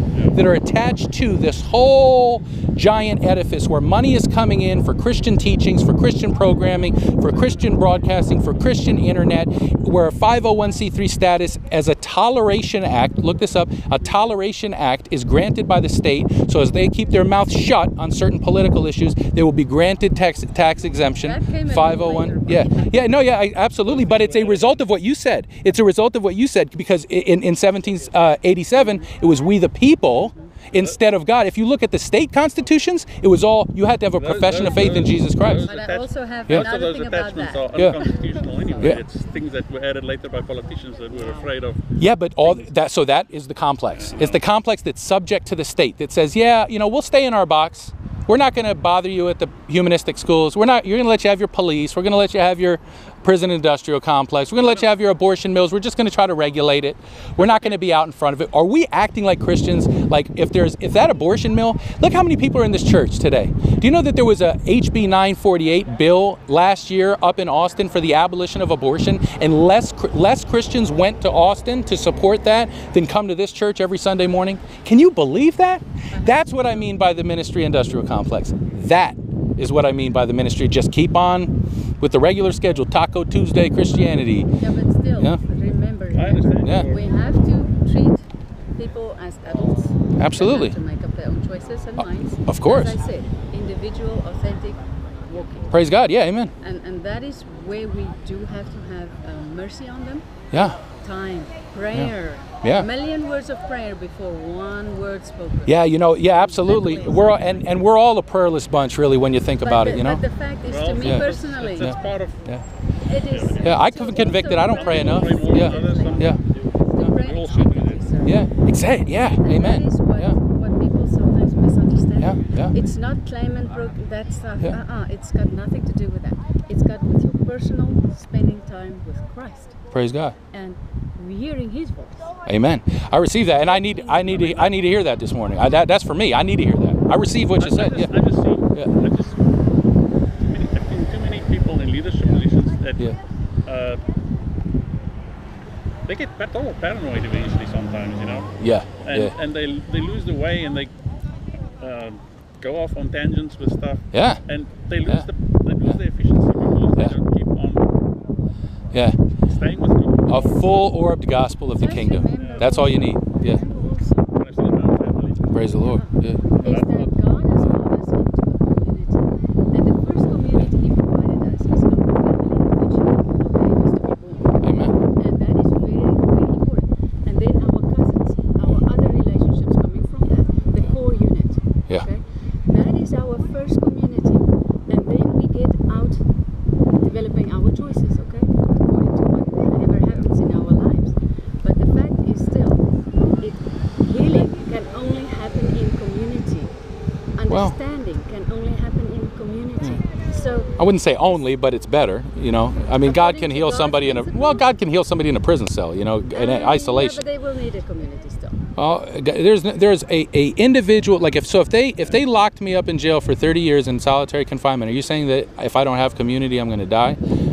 that are attached to this whole giant edifice where money is coming in for Christian teachings, for Christian programming, for Christian broadcasting, for Christian internet, where a 501c3 status as a toleration act, look this up, a toleration act is granted by the state. So as they keep their mouth shut on certain political issues, they will be granted tax tax exemption. That came 501 later, yeah. Yeah, no, yeah, I, absolutely. But it's a result of what you said. It's a result of what you said because in, in 1787, uh, it was we the people instead of God. If you look at the state constitutions, it was all, you had to have a profession of faith in Jesus Christ. But I attach- also have Yeah. Most of another those thing about attachments that. are Yeah. unconstitutional anyway. Yeah. It's things that were added later by politicians that we're afraid of. Yeah, but all that, so that is the complex. It's the complex that's subject to the state that says, yeah, you know, we'll stay in our box. We're not going to bother you at the humanistic schools. We're not. You're going to let you have your police. We're going to let you have your prison industrial complex. We're going to let you have your abortion mills. We're just going to try to regulate it. We're not going to be out in front of it. Are we acting like Christians? Like if there's if that abortion mill, look how many people are in this church today. Do you know that there was a HB 948 bill last year up in Austin for the abolition of abortion, and less less Christians went to Austin to support that than come to this church every Sunday morning? Can you believe that? That's what I mean by the ministry industrial complex. That is what I mean by the ministry. Just keep on with the regular schedule, Taco Tuesday Christianity. Yeah, but still, Yeah. remember. I understand. Yeah. We have to treat people as adults. They Absolutely. have to make up their own choices and minds. of course. As I said, individual, authentic, walking. Praise God. Yeah, amen. And, and that is where we do have to have um, mercy on them. Yeah. Time, prayer. Yeah. A million words of prayer before one word spoken. Yeah, you know, yeah, absolutely. Definitely. We're all, and and we're all a prayerless bunch, really, when you think But about the, it. You know. But the fact is, to Well, me Yeah. personally, That's, that's part of. Yeah. it is. Yeah, I to feel convicted. I don't pray enough. Pray Yeah. than Yeah. The prayer We all is should do actively that. served. Yeah. Exactly. Yeah. And Amen. That is what, Yeah. what people sometimes misunderstand. Yeah, yeah. It's not claim and broke that stuff. Yeah. Uh-uh. It's got nothing to do with that. It's got with your personal spending time with Christ Praise God. and hearing His voice. Amen. I receive that, and I need I need to I need to hear that this morning. I, that, that's for me. I need to hear that. I receive what you I, I said. just, Yeah. I just see. Yeah. I just. Too many, I've seen too many people in leadership positions that. Yeah. Uh, they get pa- total paranoid eventually sometimes, you know, Yeah. and Yeah. and they they lose the way and they. Um, go off on tangents with stuff, Yeah. and they lose Yeah. the they lose the efficiency because they Yeah. don't keep on Yeah. staying with God. A full orbed gospel of the kingdom. That's all you need. Yeah. Remember also When I see my own family. Praise the Lord. Yeah. is that God has called us into a community. And the first community He provided us is our family, which He gave us to be born. Amen. And that is very, very important. And then our cousins, our other relationships coming from that, the core unit. Yeah. Okay? That is our first community. And then we get out developing our choices, okay? According to whatever happens in our lives. But the fact is still, it healing can only happen in community. Well- Understanding can only happen in community. So I wouldn't say only, but it's better. You know, I mean, God can heal God's somebody in a well, God can heal somebody in a prison cell. You know, in uh, isolation. Yeah, but they will need a community still. Oh, there's there's a, a individual like if so if they if they locked me up in jail for 30 years in solitary confinement, are you saying that if I don't have community, I'm going to die?